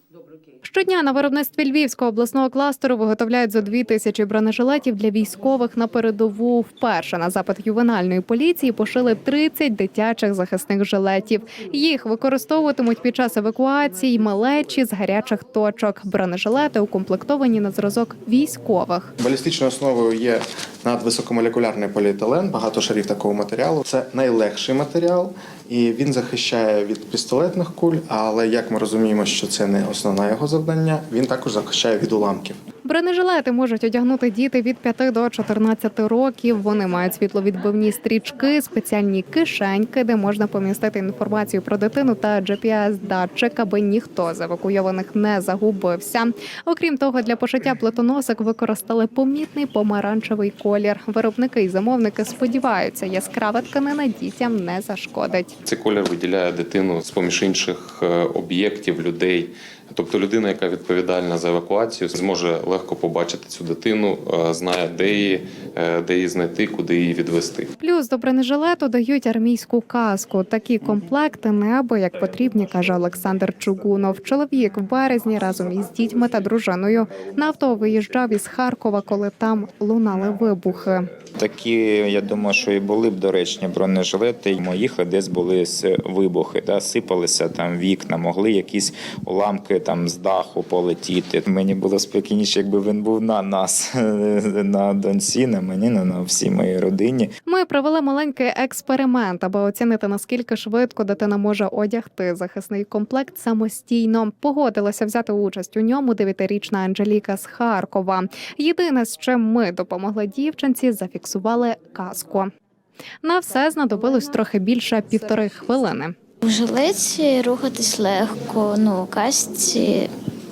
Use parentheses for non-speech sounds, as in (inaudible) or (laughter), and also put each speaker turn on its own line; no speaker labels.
Щодня на виробництві Львівського обласного кластеру виготовляють за дві тисячі бронежилетів для військових на передову. Вперше на запит ювенальної поліції пошили 30 дитячих захисних жилетів. Їх використовуватимуть під час евакуації малечі з гарячих точок. Бронежилети укомплектовані на зразок військових.
Балістичною основою є надвисокомолекулярний поліетилен, багато шарів такого матеріалу. Це найлегший матеріал, і він захищає від пістолетних куль. Але як ми розуміємо, що це не основне його завдання, він також захищає від уламків.
Бронежилети можуть одягнути діти від 5 до 14 років. Вони мають світловідбивні стрічки, спеціальні кишеньки, де можна помістити інформацію про дитину та GPS-датчик, аби ніхто з евакуйованих не загубився. Окрім того, для пошиття плитоносок використали помітний помаранчевий колір. Виробники і замовники сподіваються, яскрава тканина дітям не зашкодить.
Цей колір виділяє дитину з поміж інших е, об'єктів, людей. Тобто людина, яка відповідальна за евакуацію, зможе легко побачити цю дитину, е, знає, де її, е, де її знайти, куди її відвести.
Плюс до бронежилету дають армійську каску. Такі комплекти небо як потрібні, каже Олександр Чугунов. Чоловік в березні разом із дітьми та дружиною на авто виїжджав із Харкова, коли там лунали вибухи.
Такі, я думаю, що і були б доречні бронежилети. Їхали, десь були вибухи, да, сипалися там вікна, могли якісь уламки там з даху полетіти. Мені було спокійніше, якби він був на нас, (laughs) на доньці, на мені, на всій моїй родині.
Ми провели маленький експеримент, аби оцінити наскільки швидко дитина може одягти захисний комплект самостійно. Погодилася взяти участь у ньому дев'ятирічна Анжеліка з Харкова. Єдине, з чим ми допомогли дівчинці, зафіксували каску. На все знадобилось трохи більше півтори хвилини.
У жилеті рухатись легко, ну, у касті